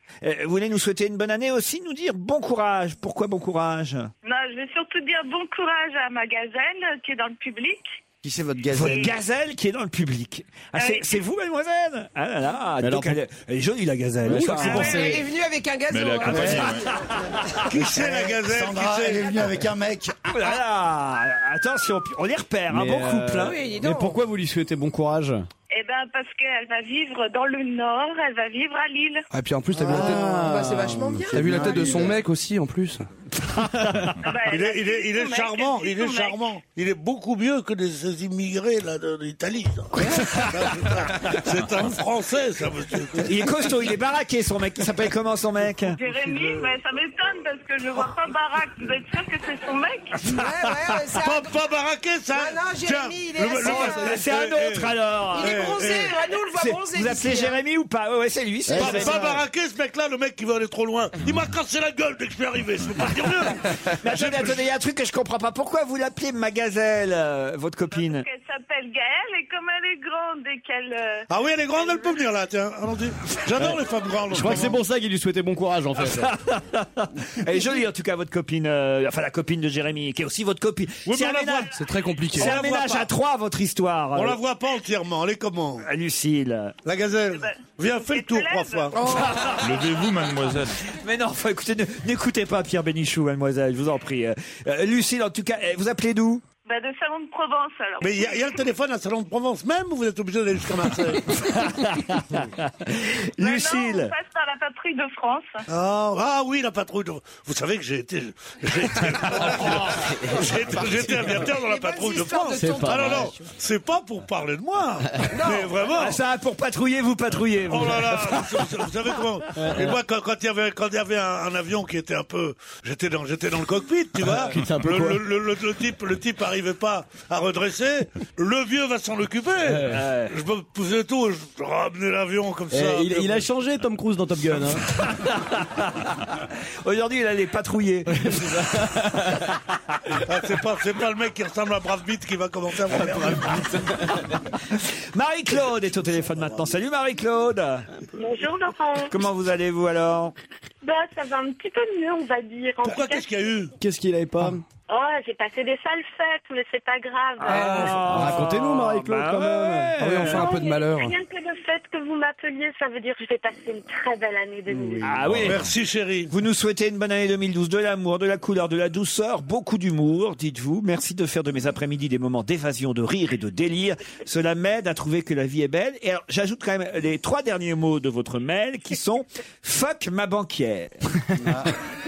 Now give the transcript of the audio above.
Euh, Vous voulez nous souhaiter une bonne année aussi, nous dire bon courage. Pourquoi bon courage Non, Ben, je vais surtout dire bon courage à ma gazelle euh, qui est dans le public. Qui c'est votre Votre gazelle gazelle qui est dans le public. Ah, c'est Oui. c'est vous, mademoiselle Ah là là, Mais donc alors, elle, est- elle est jolie la gazelle. Oui, je crois que c'est Ah, pour ouais. ça. Elle est venue avec un Mais gazon. elle est hein. accompagnée. ouais. Qui c'est la gazelle Sandra, Qui elle est c'est venue avec un mec. Oh là là, attention, on les repère, un mais, bon couple. euh, hein. Oui, dis Mais donc. pourquoi vous lui souhaitez bon courage Eh ben, parce qu'elle va vivre dans le Nord, elle va vivre à Lille. Ah, et puis en plus, t'as vu la tête. Ah, Bah, c'est vachement bien. T'as vu la tête de son mec aussi en plus. Ah bah, il elle a est, il vu est- il son est mec, charmant, elle a il vu est son mec. charmant. Il est beaucoup mieux que des, ces immigrés là de- d'Italie. ça. C'est un Français, ça, monsieur. euh, Il est costaud, il est baraqué son mec. Il s'appelle comment son mec Jérémy, mais ça m'étonne parce que je vois pas Barack. Vous êtes sûr que c'est son mec Ouais, ouais, ouais, c'est Pas, un- pas baraqué, ça. Non, non, Jérémy, il est assez, euh, C'est un Eh, autre alors. Eh, Il est bronzé, ouais, nous on le voit C'est- bronzé. Vous appelez ici, hein. Jérémy ou pas Ouais, ouais, c'est lui. c'est Pas, Jérémy. Eh, pas baraqué, ce mec-là, le mec qui veut aller trop loin. Il m'a cassé la gueule dès que je suis arrivé, je peux pas dire mieux. Mais attendez, attendez, il y a un truc que je comprends pas. Pourquoi vous l'appelez ma gazelle, euh, votre copine Elle s'appelle Gaëlle et comme elle est grande et qu'elle... euh, Ah oui, elle est grande, elle peut venir là, tiens. allons-y. J'adore les femmes grandes. en Je crois que ce c'est moment. pour ça qu'il lui souhaitait bon courage en fait. Elle est jolie en tout cas, votre copine. euh, enfin, la copine de Jérémy, qui est aussi votre copine. Oui, mais c'est un on la ménage, voit. C'est très compliqué. c'est On un la voit ménage pas. à trois, votre histoire. On euh, la voit pas entièrement, elle est comment à Lucille. La gazelle. Viens, fais le tour trois fois. Oh. Oh. Levez-vous, mademoiselle. Mais non, enfin, écoutez, ne- n'écoutez pas Pierre Bénichou, mademoiselle, je vous en prie. Euh, euh, Lucille, en tout cas, euh, vous appelez d'où bah, de Salon de Provence alors. Mais il y, a- il y a le téléphone à Salon de Provence même ou vous êtes obligé d'aller jusqu'à Marseille Maintenant, Lucille on passe par la patrie de France. ah, ah oui, la patrouille. de- Vous savez que j'ai été. j'ai été- j'ai été- J'étais aviateur dans la Les bonnes patrouille de histoires France. de tonton. Ah non, non, c'est pas pour parler de moi. Mais vraiment. Ah, Ça, pour patrouiller, vous patrouillez. vous. Oh là là, vous, vous- vous savez comment Et moi, quand quand il y avait, quand il y avait un, un avion qui était un peu, j'étais dans, j'étais dans le cockpit, tu vois. était un peu le, quoi le, le- le- le type, le type arrivait pas à redresser. Le vieux va s'en occuper. Je me poussais tout, je ramenais l'avion comme ça. Eh, il, il a changé Tom Cruise dans Top Gun. hein. Aujourd'hui, il allait patrouiller. Ah, c'est pas, c'est pas le mec qui ressemble à Brad Pitt qui va commencer à me faire Marie-Claude est au téléphone maintenant. Salut Marie-Claude Bonjour Laurent. Comment vous allez-vous alors Bah, ça va un petit peu mieux, on va dire. En Pourquoi tout cas, qu'est-ce qu'il y a eu Qu'est-ce qu'il avait pas oh, j'ai passé des sales fêtes, mais c'est pas grave. Ah, Ah, Racontez-nous Marie-Claude bah quand même. ouais. Ah oui, enfin un peu de mais malheur. Rien que le fait que vous m'appeliez, ça veut dire que je vais passer une très belle année 2020. Ah oui Merci chérie. Vous nous souhaitez une bonne année 2012, de l'amour, de la couleur, de la douceur, beaucoup d'humour, dites-vous. Merci de faire de mes après-midi des moments d'évasion, de rire et de délire. Cela m'aide à trouver que la vie est belle. Et alors, j'ajoute quand même les trois derniers mots de votre mail qui sont « Fuck ma banquière Ah.